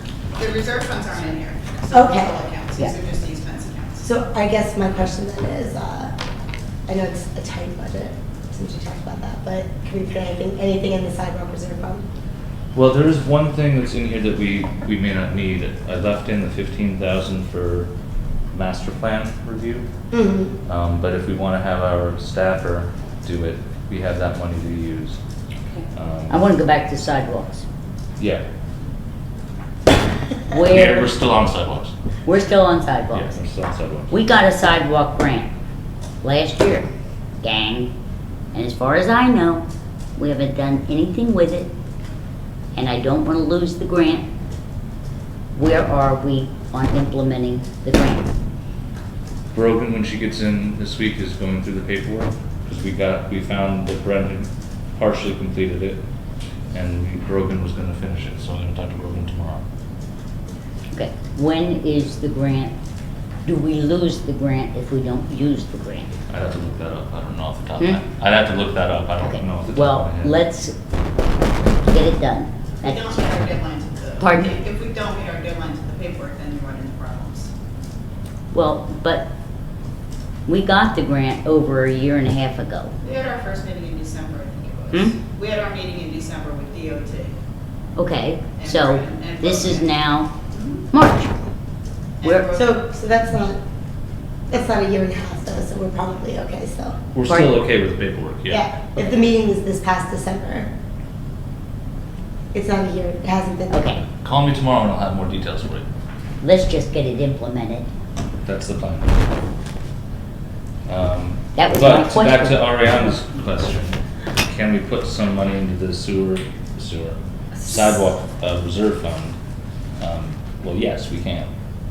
The reserve funds aren't in here. So Okay. they're all accounts, Yeah. these are just the expense accounts. so I guess my question then is, uh, I know it's a tight budget, since you talked about that, but can we put anything, anything in the sidewalk reserve fund? Well, there is one thing that's in here that we, we may not need. I left in the fifteen thousand for master plan review. Mm-hmm. Um, but if we wanna have our staffer do it, we have that money to use. Um, I wanna go back to sidewalks. Yeah. Yeah, Where, we're still on sidewalks. we're still on Yeah, sidewalks. we're still on sidewalks. We got a sidewalk grant last year, gang. And as far as I know, we haven't done anything with it. And I don't wanna lose the grant. Where are we on implementing the grant? Brogan, when she gets in this week, is going through the paperwork, because we got, we found that Brendan partially completed it, and Brogan was gonna finish it, so I'm gonna talk to Brogan tomorrow. Okay, when is the grant? Do we lose the grant if we don't use the grant? I'd have to look that up, I don't know off the top of my, Hmm? I'd have to look that up, I Okay. don't know off the top of my Well, head. let's get it done. If we That's- don't meet our deadline to the. Pardon? if- If we don't meet our deadline to the paperwork, then you run into problems. Well, but we got the grant over a year and a half ago. We had our first meeting in December, I think it was. Hmm? We had our meeting in December with DOT. Okay, so this is now March. and Where- Brogan- So, so that's not, that's not a year and a half though, so we're probably okay still. We're still okay with the paperwork, yeah. If the meeting is this past December, it's not a year, it hasn't been. Okay, Call me tomorrow and I'll have more details for you. let's just get it implemented. That's the plan. Um, That was but my question. Back to Ariana's question, can we put some money into the sewer, sewer sidewalk uh, reserve fund? Um, Well, yes, we can.